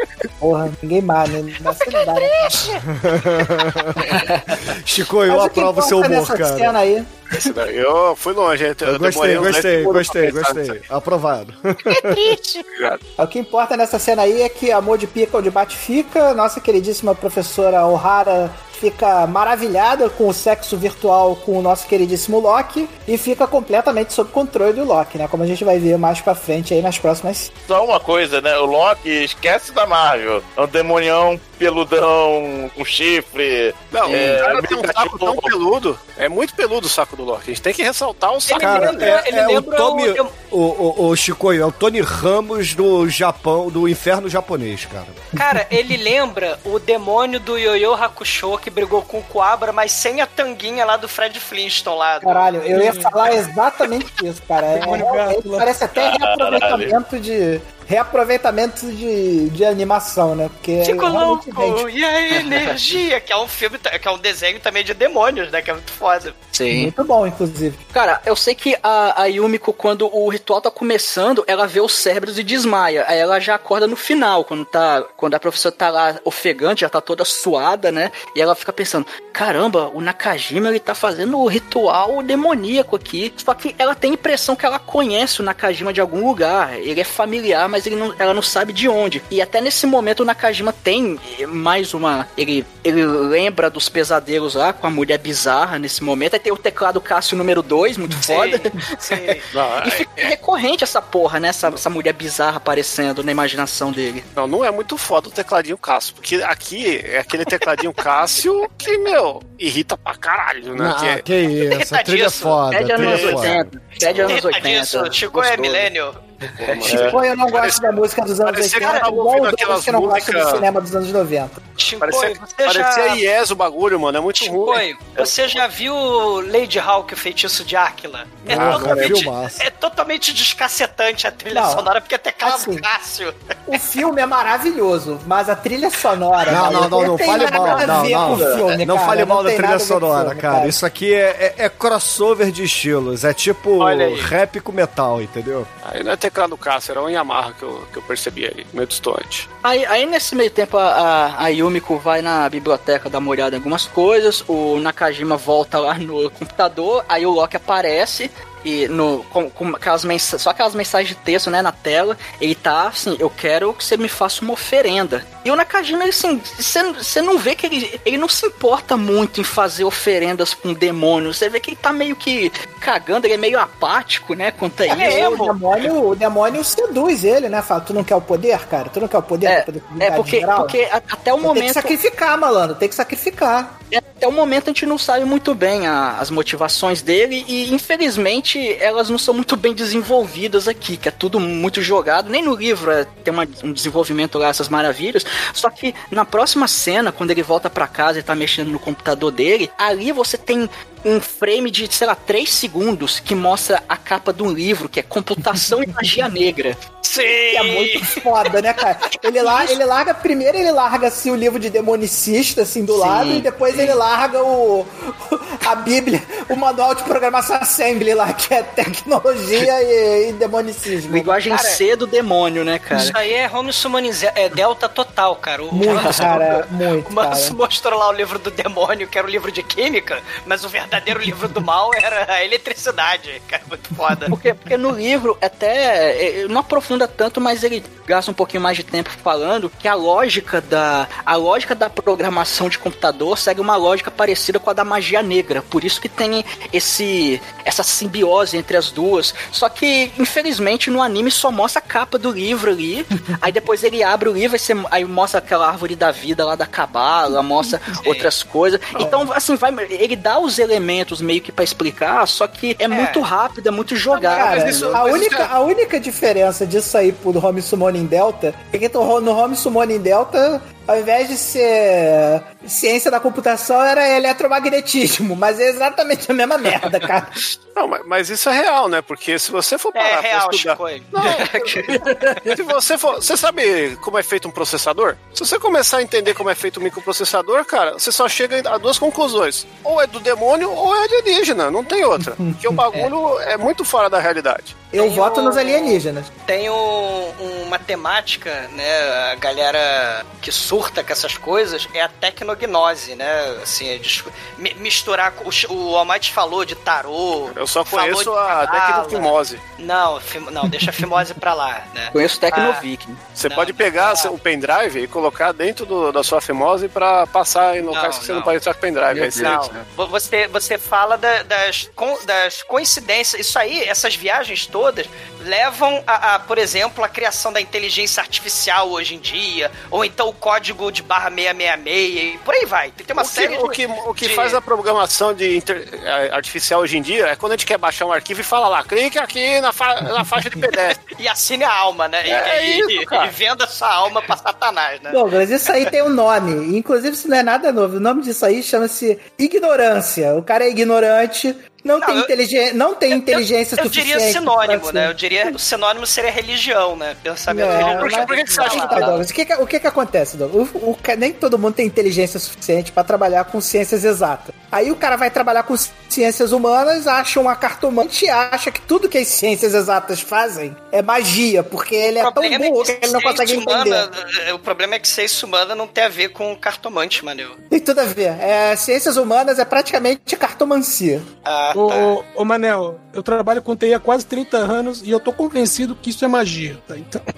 Porra, ninguém mais, né? Dá, né? Chico, eu que aprovo seu importa humor, cara. cena aí Eu fui longe, hein? Eu gostei, demorei uns 10 gostei, gostei, gostei. Aprovado. aí. O que importa nessa cena aí é que amor de pica onde bate fica. Nossa queridíssima professora O'Hara fica maravilhada com o sexo virtual com o nosso queridíssimo Loki e fica completamente sob controle do Loki, né? Como a gente vai ver mais pra frente aí nas próximas. Só uma coisa, né? O Loki esquece da Marvel. É um demonião peludão, com chifre. Não, É, o cara tem um saco tão peludo. É muito peludo o saco do Loki. A gente tem que ressaltar o saco Cara, dele. é, ele é o lembra Tommy, o- o, o, o Chicoio, é o Tony Ramos do Japão, do inferno japonês, cara. Cara, ele lembra o demônio do Yoyo Hakusho que brigou com o Coabra, mas sem a tanguinha lá do Fred Flintstone lá. do- Caralho, eu ia falar exatamente isso, cara. É, lá. parece até reaproveitamento de. Reaproveitamento de, de animação, né? Porque Ficou realmente louco! E a energia, que é um filme, que é um desenho também de demônios, né? Que é muito foda. Sim. Muito bom, inclusive. Cara, eu sei que a, a Yumiko, quando o ritual tá começando, ela vê os cérebros e desmaia. Aí ela já acorda no final, quando, tá, quando a professora tá lá ofegante, já tá toda suada, né? E ela fica pensando: caramba, o Nakajima ele tá fazendo o ritual demoníaco aqui. Só que ela tem a impressão que ela conhece o Nakajima de algum lugar. Ele é familiar, mas ele não, ela não sabe de onde. E até nesse momento o Nakajima tem eh, mais uma. Ele, ele lembra dos pesadelos lá com a mulher bizarra nesse momento. Aí tem o teclado Cássio número 2, muito foda. Sim. Não, E fica recorrente essa porra, né? Essa, essa mulher bizarra aparecendo na imaginação dele. Não, não é muito foda o tecladinho Cássio, porque aqui é aquele tecladinho Cássio que, meu, irrita pra caralho, né? Ah, que é- que isso, trilha é Irritadiço. foda. Pede anos é foda. 80. Pede anos 80. Disso, Chico é Gostoso. Milênio. Chico, eu não gosto da música dos anos parecia que 80, eu igual aquelas que não gosta do cinema dos anos 90. Chico, Parecia, você parecia já... IES o bagulho, mano. É muito ruim. Chico, você já viu Lady Hawk, o feitiço de Áquila? É, Ah, totalmente, é totalmente descacetante a trilha Não, sonora, porque é teclado assim, Cássio. O filme é maravilhoso, mas a trilha sonora. Não, não, não, não fale mal, não, não. filme, Não cara, fale mal da trilha sonora, cara. Isso aqui é, é, é crossover de estilos. É tipo rap com metal, entendeu? Aí não é teclado Cássio, era um Yamaha que eu, que eu percebi ali, meio distante. Aí, aí nesse meio tempo a, a Yumiko vai na biblioteca dar uma olhada em algumas coisas, o Nakajima volta lá no computador, aí o Loki aparece e no, com, com aquelas mensagens, só aquelas mensagens de texto, né, na tela, ele tá assim, eu quero que você me faça uma oferenda. E o Nakajima, assim, você não vê que ele, ele não se importa muito em fazer oferendas com demônios, você vê que ele tá meio que cagando, ele é meio apático, né, quanto a é isso. emo. O demônio, o demônio seduz ele, né? Fala, tu não quer o poder, cara? Tu não quer o poder É, poder é porque, porque a- até o Tem que momento sacrificar, malandro. Tem que sacrificar. Até o momento a gente não sabe muito bem a- as motivações dele e infelizmente elas não são muito bem desenvolvidas aqui, que é tudo muito jogado. Nem no livro é, tem uma- um desenvolvimento lá, essas maravilhas. Só que na próxima cena, quando ele volta pra casa e tá mexendo no computador dele, ali você tem um frame de, sei lá, 3 segundos que mostra a capa de um livro que é Computação e Magia Negra. Sim! Que é muito foda, né, cara? Ele, lá, ele larga, primeiro ele larga assim o livro de demonicista, assim, do Sim, lado, e depois ele larga o, a Bíblia, o manual de programação Assembly lá, que é tecnologia e, e demonicismo. Linguagem Cara, C do demônio, né, cara? Isso aí é home summonize- é delta total, cara. O, Muito, cara, muito, O Manso mostrou lá o livro do demônio, que era o livro de química, mas o verdadeiro livro do mal era a eletricidade, cara, muito foda. Porque, porque no livro até é, não aprofunda tanto, mas ele gasta um pouquinho mais de tempo falando que a lógica da a lógica da programação de computador segue uma lógica parecida com a da magia negra. Por isso que tem esse essa simbiose entre as duas. Só que infelizmente no anime só mostra a capa do livro ali. aí depois ele abre o livro e você, aí mostra aquela árvore da vida lá da cabala, mostra outras coisas. Então assim vai ele dá os elementos meio que pra explicar, só que é, muito rápido, é muito jogado. Cara, mas isso- a, única, isso é- a única diferença disso aí pro Home Summoning Delta é que no no Home Summoning Delta, ao invés de ser ciência da computação, era eletromagnetismo, mas é exatamente a mesma merda, cara. Não, mas, mas isso é real, né? Porque se você for parar É pra real, estudar... Chico. Se você for. Você sabe como é feito um processador? Se você começar a entender como é feito um microprocessador, cara, você só chega a duas conclusões. Ou é do demônio ou é alienígena. Não tem outra. Porque o bagulho é, muito fora da realidade. Eu Tem voto o- nos alienígenas. Tem um, uma temática, né? A galera que surta com essas coisas é a tecnognose, né? Assim, é mi- misturar. O, o Almighty falou de tarô. Eu só conheço de a. Tecnofimose. Não, fim- não, deixa a fimose pra lá, né? Conheço o Ah. Você Não, pode pegar não. o pendrive e colocar dentro do- da sua fimose pra passar em locais Não, que você não, não. pode entrar com pendrive. Aí. Não, vo- você, você fala da- das, con- das coincidências. Isso aí, essas viagens todas, levam a, a, por exemplo, a criação da inteligência artificial hoje em dia, ou então o código de barra 666, e por aí vai. Tem, tem uma o que, série o de- que, o que de- faz a programação de inter- eh, artificial hoje em dia é quando a gente quer baixar um arquivo e fala lá, clique aqui na, fa- na faixa de pedestre. E assine a alma, né? E, É e- isso, e- cara. e venda sua alma pra Satanás, né? Douglas, isso aí tem um nome. Inclusive, isso não é nada novo. O nome disso aí chama-se ignorância. O cara é ignorante, não, Não, tem, eu- inteligen... não tem inteligência Eu suficiente. diria sinônimo, né? Eu diria o sinônimo seria religião, né? Pensamento Não, religioso. por que- por que que você acha Tá, que- Douglas, o que, que- o que que acontece, Douglas? O, nem todo mundo tem inteligência suficiente pra trabalhar com ciências exatas. Aí o cara vai trabalhar com ciências humanas, acha uma cartomante e acha que tudo que as ciências exatas fazem é magia, porque ele é tão problema burro que que ele não consegue entender. humana- eh, o problema é que ciência humana não tem a ver com cartomante, mano. Tem tudo a ver. É, ciências humanas é praticamente cartomancia. Ah, Ô, tá. ô, ô, Manel, eu trabalho com TI há quase 30 anos e eu tô convencido que isso é magia, tá? Então,